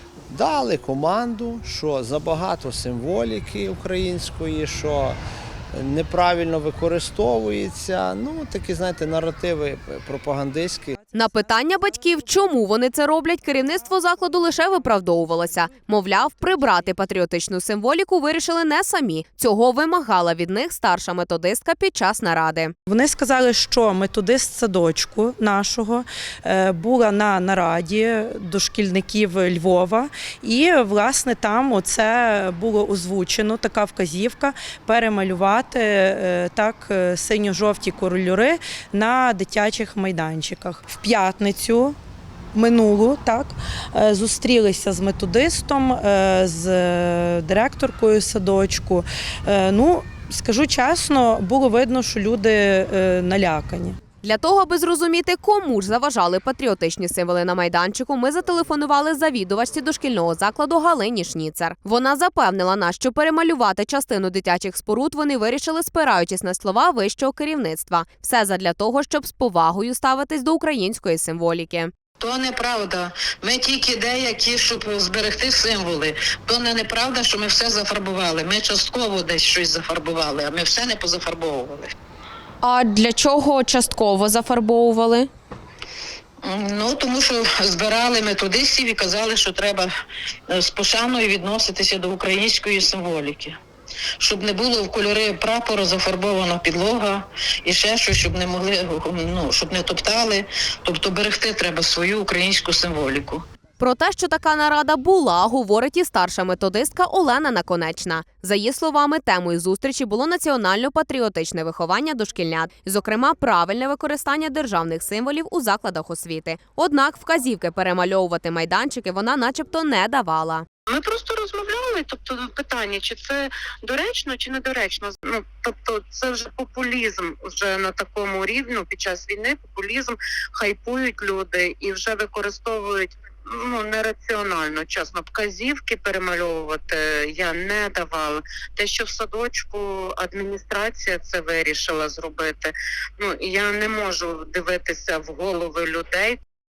Дали команду, що забагато символіки української, що неправильно використовується. Ну, такі, знаєте, наративи пропагандистські. На питання батьків, чому вони це роблять, керівництво закладу лише виправдовувалося. Мовляв, прибрати патріотичну символіку вирішили не самі. Цього вимагала від них старша методистка під час наради. Вони сказали, що методист садочку нашого е, була на нараді дошкільників Львова, і власне там оце було озвучено, така вказівка перемалювати е, так е, синьо-жовті кольори на дитячих майданчиках. П'ятницю. Минулу так е, зустрілися з методистом, е, з е, директоркою садочку. Ну скажу чесно, було видно, що люди налякані. Для того, аби зрозуміти, кому ж заважали патріотичні символи на майданчику, ми зателефонували завідувачці дошкільного закладу Галині Шніцер. Вона запевнила нас, що перемалювати частину дитячих споруд вони вирішили, спираючись на слова вищого керівництва. Все задля того, щоб з повагою ставитись до української символіки. То неправда. Ми тільки деякі, щоб зберегти символи. То не неправда, що ми все зафарбували. Ми частково десь щось зафарбували, а ми все не позафарбовували. А для чого частково зафарбовували? Ну тому що збирали методистів і казали, що треба е, з пошаною відноситися до української символіки. Щоб не було в кольори прапору зафарбована підлога і ще щось, щоб не могли ну, щоб не топтали. Тобто берегти треба свою українську символіку. Про те, що така нарада була, говорить і старша методистка Олена Наконечна. За її словами, темою зустрічі було національно-патріотичне виховання дошкільнят, зокрема, правильне використання державних символів у закладах освіти. Однак вказівки перемальовувати майданчики вона, начебто, не давала. Ми просто розмовляли, тобто ну, питання, чи це доречно, чи недоречно. Ну тобто, це вже популізм вже на такому рівні під час війни. Популізм хайпують люди і вже використовують. Ну нераціонально, чесно, вказівки перемальовувати я не давала. Те, що в садочку адміністрація це вирішила зробити. Ну я не можу дивитися в голови людей,